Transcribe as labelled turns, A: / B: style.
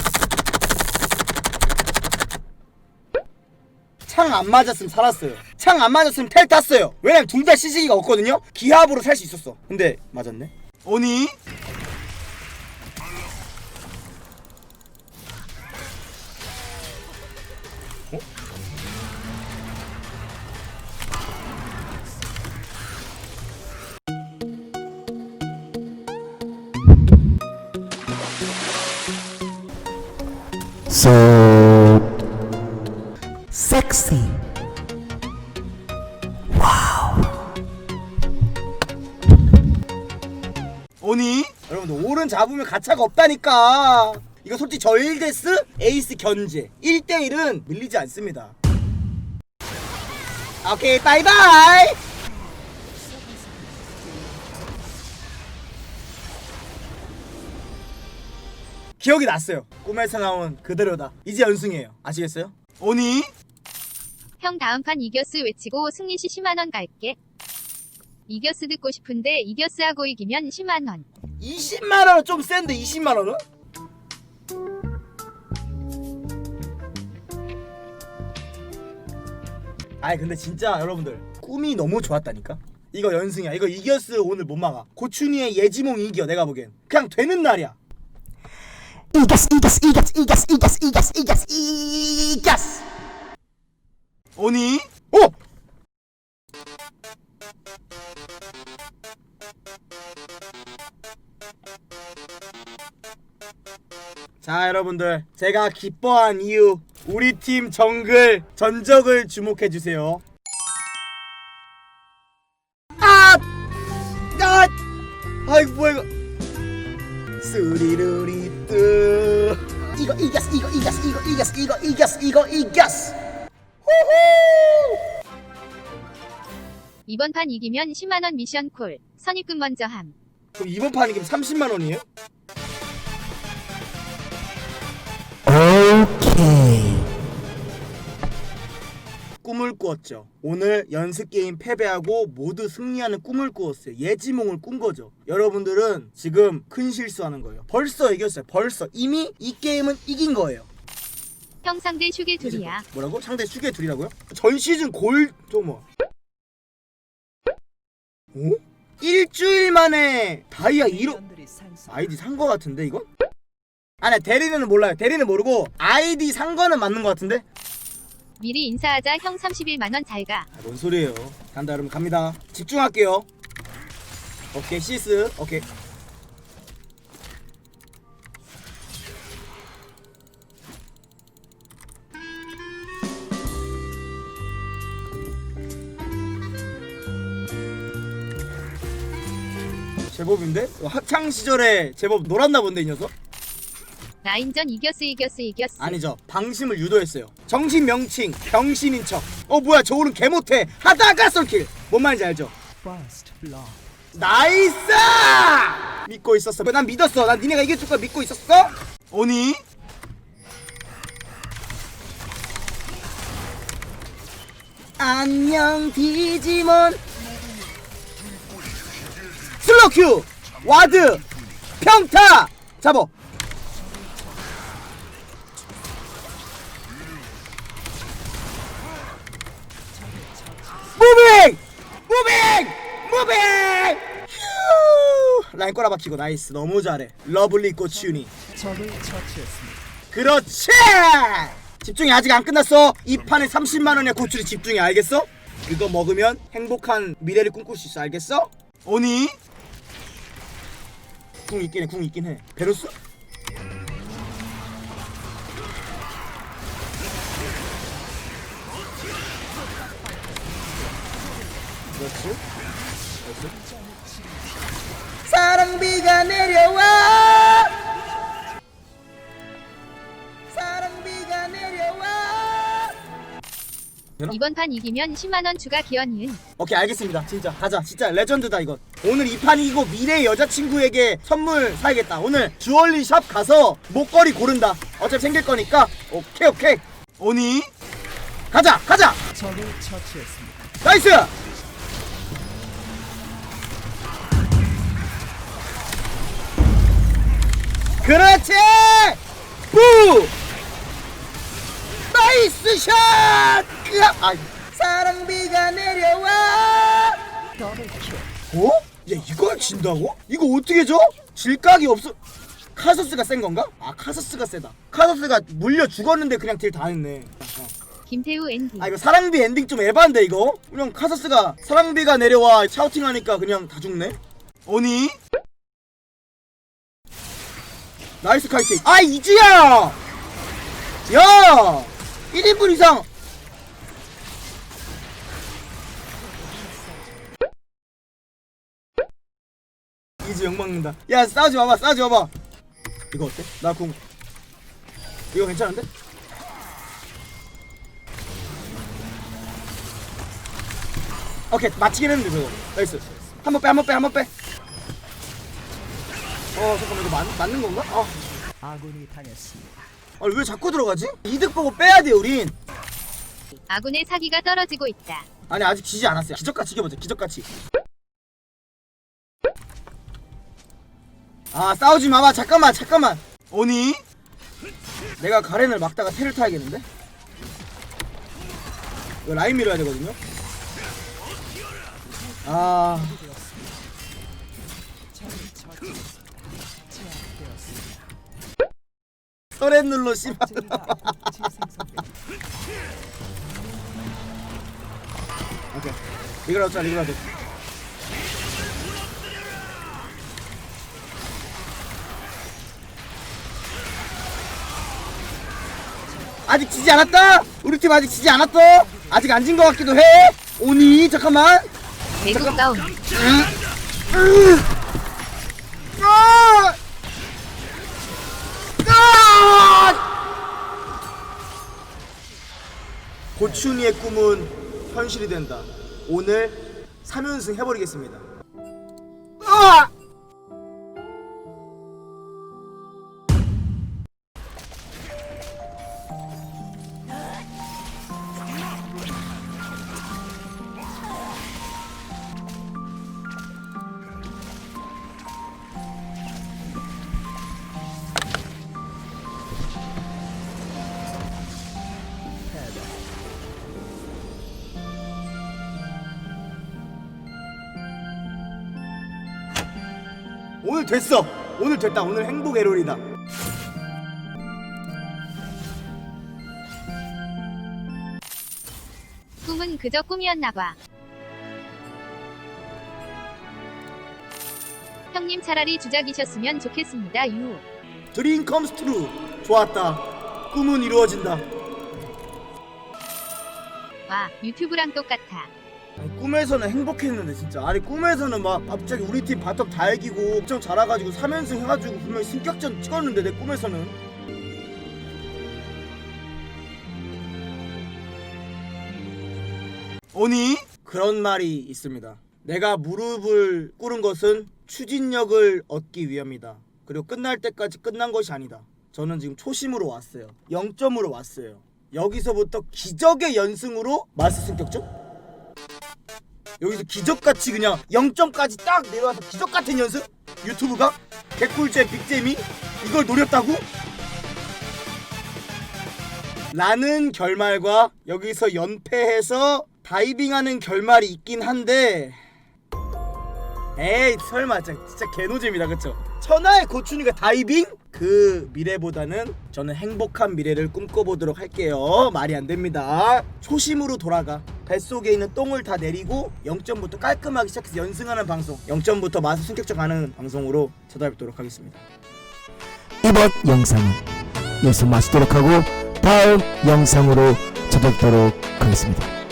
A: 창 안 맞았으면 살았어요 창안 맞았으면 텔 탔어요. 왜냐면 둘 다 시시기가 없거든요? 기합으로 살 수 있었어. 근데 맞았네. 오니?
B: So
A: 오니? 여러분들 오른 잡으면 가차가 없다니까 이거 솔직히 저 1데스 에이스 견제 1대1은 밀리지 않습니다 오케이 바이바이 기억이 났어요 꿈에서 나온 그대로다 이제 연승이에요 아시겠어요? 오니?
C: 형 다음 판 이겨스 외치고 승리 시 10만 원 갈게. 이겨스 듣고 싶은데 이겨스 하고 이기면 10만 원.
A: 20만 원은 좀 센데 20만 원은? 아니 근데 진짜 여러분들 꿈이 너무 좋았다니까 이거 연승이야 이거 이겼어 오늘 못 막아 고춘이의 예지몽 이겨 내가 보기엔 그냥 되는 날이야
B: 이겼어 이겼어 이겼어 이겼어 이겼어 이겼어 이겼어 이겼어.
A: 오니? 어? 자 여러분들 제가 기뻐한 이유 우리 팀 정글 전적을 주목해 주세요. 아! 아! 아이고 뭐야 이거 스리루리뜨
B: 이거 이겼어 이거 이겼어 이거 이겼어 이거 이겼어 이거 이겼어
C: 이번 판 이기면 10만원 미션 콜. 선입금 먼저 함.
A: 그럼 이번 판 이기면 30만 원이에요?
B: 오케이
A: 꿈을 꾸었죠. 오늘 연습 게임 패배하고 모두 승리하는 꿈을 꾸었어요. 예지몽을 꾼 거죠. 여러분들은 지금 큰 실수하는 거예요. 벌써 이겼어요. 벌써 이미 이 게임은 이긴 거예요.
C: 형 상대 슈게 둘이야.
A: 뭐라고? 상대 슈게 둘이라고요? 전 시즌 골도 뭐? 오? 일주일 만에 다이아 1호 아이디 산 거 같은데 이거? 아니 대리는 몰라요. 대리는 모르고 아이디 산 거는 맞는 거 같은데?
C: 미리 인사하자 형 31만원 잘 가.
A: 아, 뭔 소리예요? 간다 여러분 갑니다. 집중할게요. 오케이 시스 오케이. 제법인데? 학창 시절에 제법 놀았나 본데 이 녀석?
C: 라인전 이겼어 이겼어 이겼어.
A: 아니죠. 방심을 유도했어요. 정신 명칭 병신인 척. 어 뭐야 저 오른 개 못해. 하다가 솔킬. 뭔 말인지 알죠? 나이스! 믿고 있었어. 난 믿었어. 난 니네가 이겨줄 거 믿고 있었어. 오니? 안녕 디지몬. 슬로우 큐 와드 평타 잡어. 무빙! 무빙! 무빙! 휴! 라인 꼬라박히고 나이스 너무 잘해 러블리 꽃치우니 그렇지! 집중이 아직 안 끝났어 이 판에 30만원이야 고추리 집중해 알겠어? 그거 먹으면 행복한 미래를 꿈꿀 수 있어 알겠어? 오니? 궁 있긴 해 궁 있긴 해? 그렇지? 그렇지? 사랑비가 내려와
C: 이번 판 이기면 10만원 추가 기원이은.
A: 오케이 알겠습니다. 진짜 가자. 진짜 레전드다 이건 오늘 이 판 이기고 미래의 여자친구에게 선물 사야겠다. 오늘 주얼리 샵 가서 목걸이 고른다. 어차피 생길 거니까. 오케이 오케이. 오니? 가자 가자! 나이스! 그렇지! 부! 나이스 샷 그, 아, 사랑비가 내려와 어? 야 이걸 진다고? 이거 어떻게 져? 질각이 없어 카서스가 센 건가? 아 카서스가 세다 카서스가 물려 죽었는데 그냥 딜 다 했네 어.
C: 김태우 엔디.
A: 아 이거 사랑비 엔딩 좀 에반데 이거 그냥 카서스가 사랑비가 내려와 샤우팅하니까 그냥 다 죽네 오니 나이스 카이팅 아 이지야 야 1인분 이상 이지 영 먹는다 야 싸우지 마봐 싸우지 마봐 이거 어때? 나궁 이거 괜찮은데? 오케이 맞히긴 했는데 저거 나이스 한 번 빼 한 번 빼 한 번빼 어 잠깐만 이거 맞, 맞는 건가? 어.
D: 아군이 당했습니다.
A: 아니 왜 자꾸 들어가지? 이득 보고 빼야 돼 우린
C: 아군의 사기가 떨어지고 있다.
A: 아니 아직 지지 않았어요 기적같이 이겨보자 기적같이 아 싸우지 마봐. 잠깐만 잠깐만. 오니? 내가 가렌을 막다가 테를 타야겠는데? 이거 라인 밀어야 되거든요? 아. 서렌 눌러 씨발. 오케이. 리그라도 자 리그라도 아직 지지 않았다 우리 팀 아직 지지 않았어 아직 안 진 것 같기도 해 오니 잠깐만
C: 대국 다운.
A: 아! 아! 고춘이의 꿈은 현실이 된다. 오늘 3연승 해버리겠습니다. 오늘 됐어. 오늘 됐다. 오늘 행복 에롤이다.
C: 꿈은 그저 꿈이었나봐. 형님 차라리 주작이셨으면 좋겠습니다. 유.
A: 드림 컴스 트루. 좋았다. 꿈은 이루어진다.
C: 와, 유튜브랑 똑같아.
A: 아니, 꿈에서는 행복했는데 진짜. 아니 꿈에서는 막 갑자기 우리 팀 바텀 다 이기고 엄청 잘해가지고 3연승 해가지고 분명히 승격전 찍었는데 내 꿈에서는. 오니? 그런 말이 있습니다. 내가 무릎을 꿇은 것은 추진력을 얻기 위함이다. 그리고 끝날 때까지 끝난 것이 아니다. 저는 지금 초심으로 왔어요. 0점으로 왔어요. 여기서부터 기적의 연승으로 마스 승격전? 여기서 기적같이 그냥 0점까지 딱 내려와서 기적같은 연습? 유튜브가? 개꿀잼 빅잼이? 이걸 노렸다고? 라는 결말과 여기서 연패해서 다이빙하는 결말이 있긴 한데 에이 설마 진짜, 진짜 개노잼이다 그쵸? 천하의 고춘이가 다이빙? 그 미래보다는 저는 행복한 미래를 꿈꿔보도록 할게요. 말이 안 됩니다. 초심으로 돌아가. 뱃속에 있는 똥을 다 내리고 0점부터 깔끔하게 시작해서 연승하는 방송. 0점부터 마수 승격전 가는 방송으로 찾아뵙도록 하겠습니다.
B: 이번 영상은 여기서 마치도록 하고 다음 영상으로 찾아뵙도록 하겠습니다.